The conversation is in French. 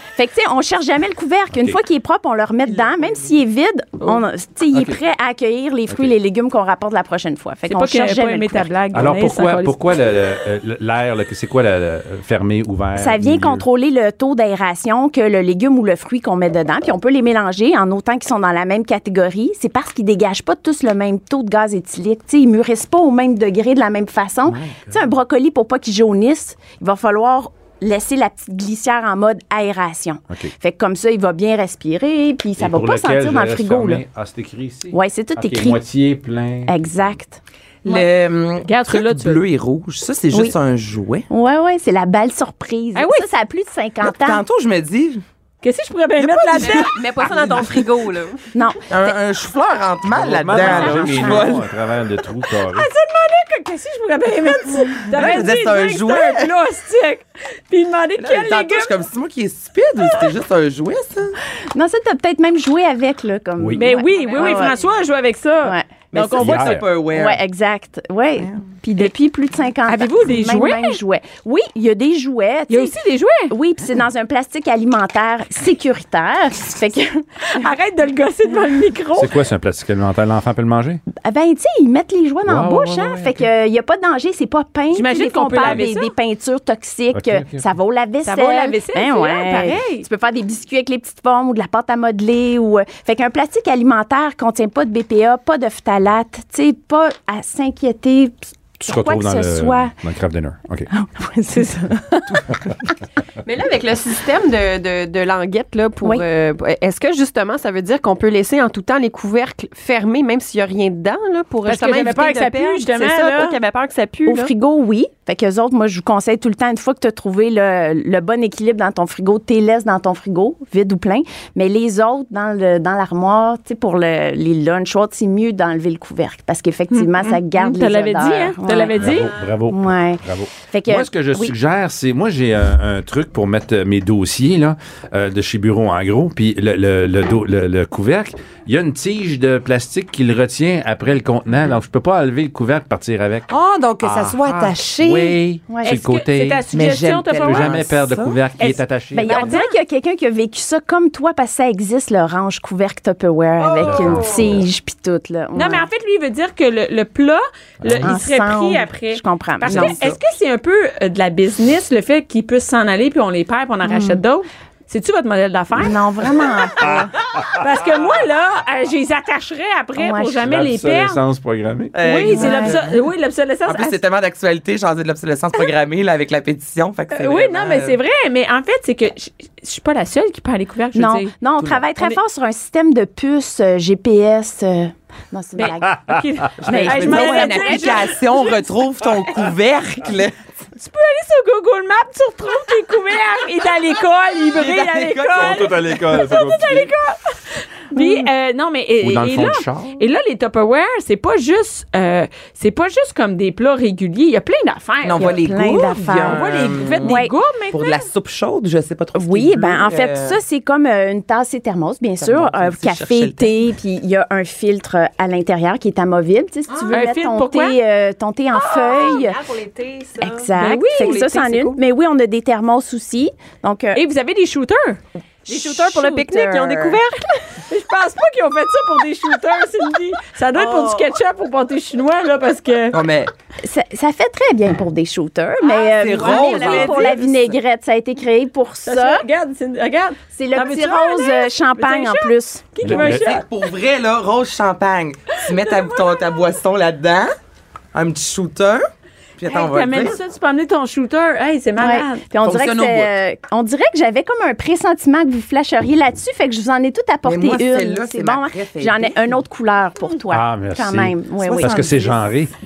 Fait que, tu sais, on cherche jamais le couvercle. Une fois qu'il est propre, on le remet dedans. Même s'il est vide, on, tu sais, il est prêt à accueillir les fruits et les légumes qu'on rapporte la prochaine fois. Fait C'est qu'on pas qu'il cherche n'avait pas jamais le aimé ta couvercle. blague. Alors Denise, pourquoi, encore- pourquoi le- le- l'air, là, que c'est quoi le, le- fermé, ouvert? Ça vient milieu? contrôler le taux d'aération que le légume ou le fruit qu'on met dedans. Puis on peut les mélanger en autant qu'ils sont dans la même catégorie. C'est parce qu'ils dégagent pas tous le même taux de gaz éthylique. Tu sais, ils mûrissent pas au même degré de la même façon. Tu sais, un brocoli, pour pas qu'il jaunisse, il va falloir laisser la petite glissière en mode aération. OK. Fait que comme ça, il va bien respirer, puis ça Et va pour pas lequel sentir je dans le reste frigo. Là. fermé. Ah, c'est écrit ici? Ouais, c'est tout Ok, écrit. Moitié plein. Exact. Le euh, Regarde, truc celui-là, tu- bleu et rouge, ça, c'est juste un jouet. Ouais, ouais, c'est la balle surprise. Ah oui. Ça, ça a plus de 50 ans. Tantôt, je me dis, Qu'est-ce que je pourrais bien mettre là-dedans? Mets pas ça dans ton frigo, là. Non. un, un chou-fleur rentre mal Heureusement, j'ai là-dedans. mes là. noms à travers le trou Ah, carré. Qu'est-ce que je pourrais bien mettre? Là, T'aurais vous dit, êtes un Jacques, c'est jouet. un plastique. Puis demander Là, quel Tantôt, je légume. suis comme si moi qui est stupide ou c'était juste un jouet, ça? Non, ça, t'as peut-être même joué avec, là, comme. Oui. Mais Ben oui, oui, oui, Ouais, ouais. François, joue avec ça. Ouais. Mais Donc, ça, on voit c'est un que- peu aware. Ouais, exact. Ouais. Puis depuis plus de 50 ans. Avez-vous des Même- jouets? même jouets? Oui, il y a des jouets. Il y a tu sais. aussi des jouets. Oui, puis c'est dans un plastique alimentaire sécuritaire. Fait que, Arrête de le gosser devant le micro. C'est quoi, c'est un plastique alimentaire? L'enfant peut le manger? Ah ben, tu sais, ils mettent les jouets dans la Ouais, ouais, bouche, ouais, hein. ouais, fait qu'il n'y a pas de danger, c'est pas peint. J'imagine Des fois, qu'on on peut parle laver des, ça. des peintures toxiques. euh, Ok, ok. Ça va au lave-vaisselle. Ça va au lave-vaisselle, Hein, c'est ouais. vrai, pareil. Tu peux faire des biscuits avec les petites formes ou de la pâte à modeler. Ou... euh, Fait qu'un plastique alimentaire contient pas de BPA, pas de phtalate, tu sais, pas à s'inquiéter Tu te sur quoi retrouves que dans le, ce soit. Ah, dans le craft dinner. OK. Ouais, c'est ça. Mais là, avec le système de, de, de languette, là, pour, Oui. euh, est-ce que justement, ça veut dire qu'on peut laisser en tout temps les couvercles fermés, même s'il n'y a rien dedans, là, pour Parce que justement j'avais peur éviter que de ça pue, perdre? justement, C'est ça, là. toi qui avais peur que ça pue, Au là. frigo, oui. Fait qu'eux autres, moi, je vous conseille tout le temps, une fois que tu as trouvé le, le bon équilibre dans ton frigo, t'es laisse dans ton frigo, vide ou plein. Mais les autres, dans le dans l'armoire, tu sais, pour le, les lunch autres, c'est mieux d'enlever le couvercle parce qu'effectivement, Mm, ça garde Tu les l'avais dit, hein? odeurs. Tu Ouais. l'avais dit? Bravo, bravo. Ouais. Bravo. Fait que, moi, ce que je oui. suggère, c'est. Moi, j'ai un, un truc pour mettre euh, mes dossiers là, euh, de chez Bureau en gros, puis le, le, le, do- le- le couvercle. Il y a une tige de plastique qui le retient après le contenant, donc je peux pas enlever le couvercle et partir avec. Ah, donc que ça soit attaché. Oui, Ouais. sur le Est-ce Est-ce que C'est côté. ta Mais suggestion, j'aime t'as pas tellement Je peux peur? jamais perdre Ça? le couvercle qui est Est-ce- attaché. Ben, on dirait qu'il y a quelqu'un qui a vécu ça comme toi parce que ça existe, le range couvert Tupperware avec une tige puis tout. Là. Oh! Non, mais en fait, lui, il veut dire que le, le plat, le- il serait pris après. Je comprends. Parce Non. que, est-ce que c'est un peu euh, de la business, le fait qu'ils puissent s'en aller puis on les perd puis on en rachète d'autres? C'est-tu votre modèle d'affaires? Mmh. non, vraiment pas. Parce que moi, là, euh, je les attacherais après Ouais, pour je- jamais les perdre. L'obsolescence programmée. Oui, c'est Ouais. l'obso- oui, l'obsolescence. Euh, En plus, c'est tellement d'actualité, j'en ai de l'obsolescence programmée là, avec la pétition. Fait que c'est Euh, oui, vraiment, non, mais euh, c'est vrai. Mais en fait, c'est que je je suis pas la seule qui parle les couvercles, je veux Non, dire. non, on travaille très fort sur un système de puces euh, GPS. euh, Non, c'est une Mais- ah, blague. OK. Je Mais- hey, Je je veux m'en dire, c'est une sortais, je- application, retrouve ton couvercle. Tu peux aller sur Google Maps, tu retrouves tes couvercles. Il est à l'école, il brille à l'école. Tout à l'école. Puis, euh, non, mais et, Ou dans le et fond là, du char. et là, les Tupperware, c'est pas juste, euh, c'est pas juste comme des plats réguliers. Il y a plein d'affaires. Non, on Il y a voit les plein gourdes, d'affaires. il y a, On voit les, vous faites Ouais. des gourdes Pour maintenant. de la soupe chaude, je sais pas trop. ce qui Oui, est ben bleu, en fait, euh, ça c'est comme euh, une tasse et thermos, bien sûr, Thermos, euh, si je cherchais café, le thé, puis il y a un filtre euh, à l'intérieur qui est amovible, tu sais, si tu veux Ah, un mettre filtre, Ah, ton pourquoi? thé, euh, ton thé en feuille. pour l'été, ça. Exact. Ben oui, Fait que les ça, thés, c'en c'est est une. cool. Mais oui, on a des thermos aussi. Donc, euh, Et vous avez des shooters. Des shooters pour le pique-nique, ils ont découvert. Je pense pas qu'ils ont fait ça pour des shooters, Cindy. Ça doit être pour du ketchup ou pour des chinois, là, parce que. Non, mais Ça, ça fait très bien pour des shooters, Ah, mais c'est euh, rose, mais en oui, pour plus. la vinaigrette, ça a petit créé pour Ça, ça, ça. regarde, Cindy, regarde. C'est le T'en petit veux-tu un, rose là? euh, champagne Veux-tu un en shot? plus. Qui qui veut un Le- shot? pour vrai, là, rose champagne. Tu mets ta, ton- ta boisson là-dedans, un petit shooter, puis attends, Hey, on va le T'amènes dire. ça, tu peux amener ton shooter. Hey, c'est malade. Ouais. Puis on dirait, que Fonctionne au c'est- euh, on dirait que j'avais comme un pressentiment que vous flasheriez là-dessus, fait que je vous en ai tout apporté Mais moi, une. celle-là, c'est ma hein? préférée. J'en ai une autre couleur pour toi. Ah, merci. Quand même. Oui, oui. Parce que c'est genré.